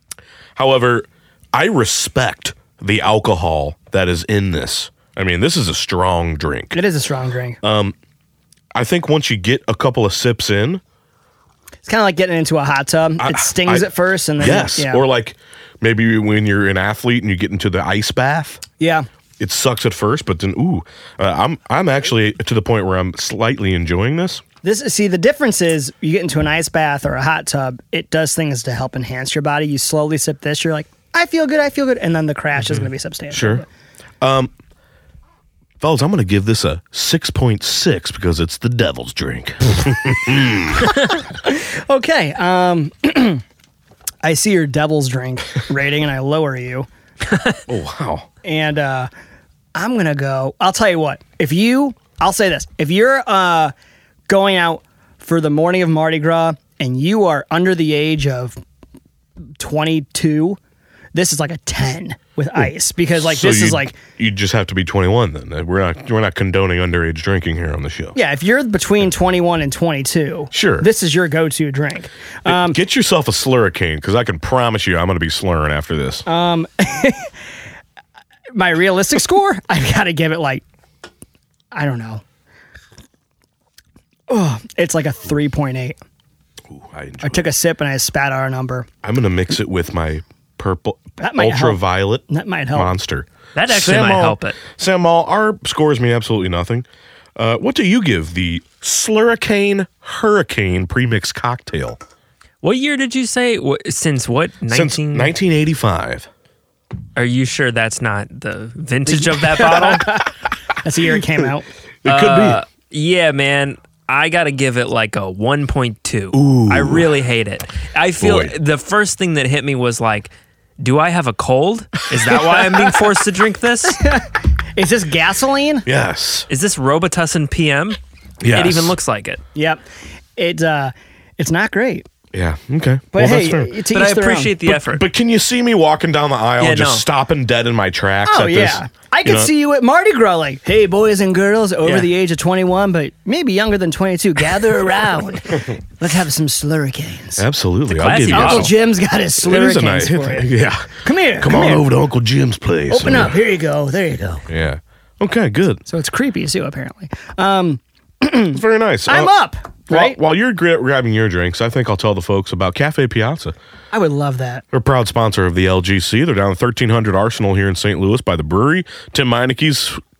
However, I respect the alcohol that is in this. I mean, this is a strong drink. it is a strong drink. uh, I think once you get a couple of sips in, it's kind of like getting into a hot tub. it stings I- at first, and then yes, yeah, or like maybe when you're an athlete and you get into the ice bath, yeah. it sucks at first, but then ooh, uh, I'm I'm actually to the point where I'm slightly enjoying this. This see the difference is you get into an ice bath or a hot tub. It does things to help enhance your body. You slowly sip this, you're Mm-hmm. like, "I feel good, I feel good," and then the crash is gonna be substantial. Sure. Um, Fellas, I'm going to give this a 6.6 because it's the devil's drink. Okay. Um, I see your devil's drink rating, and I lower you. oh, wow. And uh, I'm gonna go. I'll tell you what. If you, I'll say this. If you're uh, going out for the morning of Mardi Gras and you are under the age of 22, this is like a 10 with ice because like So this you- is like you just have to be 21 then. We're not we're not condoning underage drinking here on the show. yeah. If you're between 21 and 22, Sure. this is your go-to drink. Um, Get yourself a slurricane because I can promise you I'm going to be slurring after this. Uh, my realistic score, I've got to give it like, I don't know. Oh, it's like a 3.8. Ooh, I enjoy I took a sip and I spat out a number. I'm going to mix it with my purple That might help. ultraviolet That might help. monster. That actually might Samal- help it. Samal, our scores me absolutely nothing. Uh, what do you give the Slurricane Hurricane premix cocktail What year did you say? Wh- Since what? since 19? 1985? Are you sure that's not the vintage of that bottle? That's the year it came out. It Uh, could be. yeah, man. I got to give it like a 1.2. Ooh. I really hate it. I feel Boy. the first thing that hit me was like, do I have a cold? Is that why I'm being forced to drink this? Is this gasoline? Yes. Is this Robitussin PM? Yes. It even looks like it. Yep. It, uh, it's not great. Yeah. Okay. But well, hey, that's fair. to But each I their own. appreciate the effort. But can you see me walking down the aisle, Yeah, just no. stopping dead in my tracks? Oh at yeah, this, I you could know? see you at Mardi Gras. Like, hey, boys and girls over Yeah. the age of twenty-one, but maybe younger than twenty-two, gather around. Let's have some slurricanes. Absolutely. I'll give you classy bottle. Uncle this. Jim's got his It is a slurricanes nice. for you. Yeah. Come here. Come, on here. over to Uncle Jim's place. Open and- up. Here you go. There you go. Yeah. Okay. Good. So it's creepy too, apparently. It's very nice. Hmm. I'm Uh, up, right? While, while you're gra- grabbing your drinks, I think I'll tell the folks about Cafe Piazza. I would love that. They're a proud sponsor of the LGC. They're down at 1300 Arsenal here in St. Louis by the brewery. Tim Meineke's